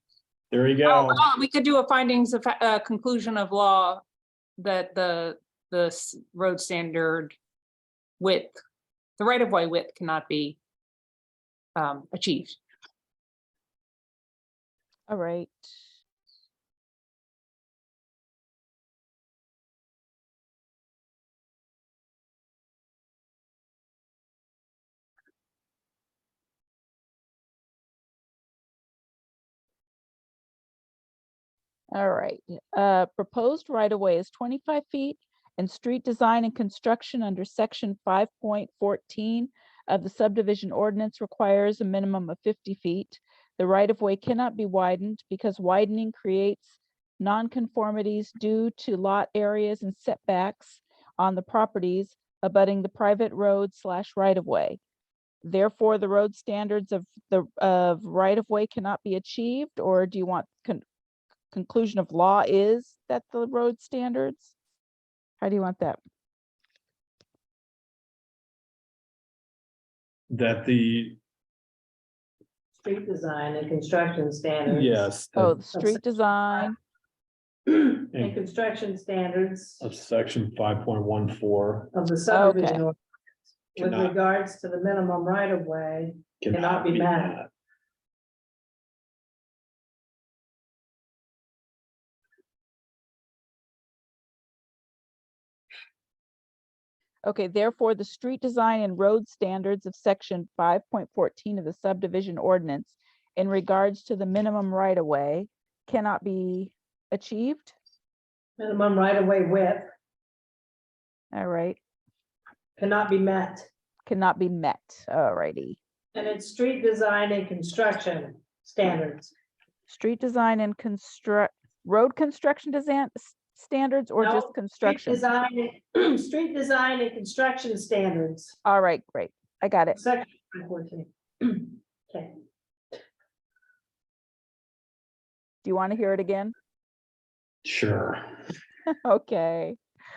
There you go. Oh, oh, We could do a findings of, fa- uh, conclusion of law that the, the s- road standard width, the right of way width cannot be um, achieved. All right. All right, uh, proposed right of way is twenty-five feet and street design and construction under section five point fourteen of the subdivision ordinance requires a minimum of fifty feet. The right of way cannot be widened because widening creates nonconformities due to lot areas and setbacks on the properties abutting the private road slash right of way. Therefore, the road standards of the of right of way cannot be achieved, or do you want con- conclusion of law is that the road standards? How do you want that? That the, Street design and construction standards. yes. the- Oh, the street design, And construction standards Of section five point one four of the subdivision Okay. ordinance with Cannot- regards to the minimum right of way. cannot be met. met. Okay, therefore, the street design and road standards of section five point fourteen of the subdivision ordinance in regards to the minimum right of way cannot be achieved, Minimum right of way width all right, cannot be met. cannot be met, all righty. And it's street design and construction standards. Street design and construct, road construction design, standards or No, just Street construction? design, and- street design and construction standards, All right, great, I got it. section fourteen. Okay, Do you want to hear it again? Sure. Okay.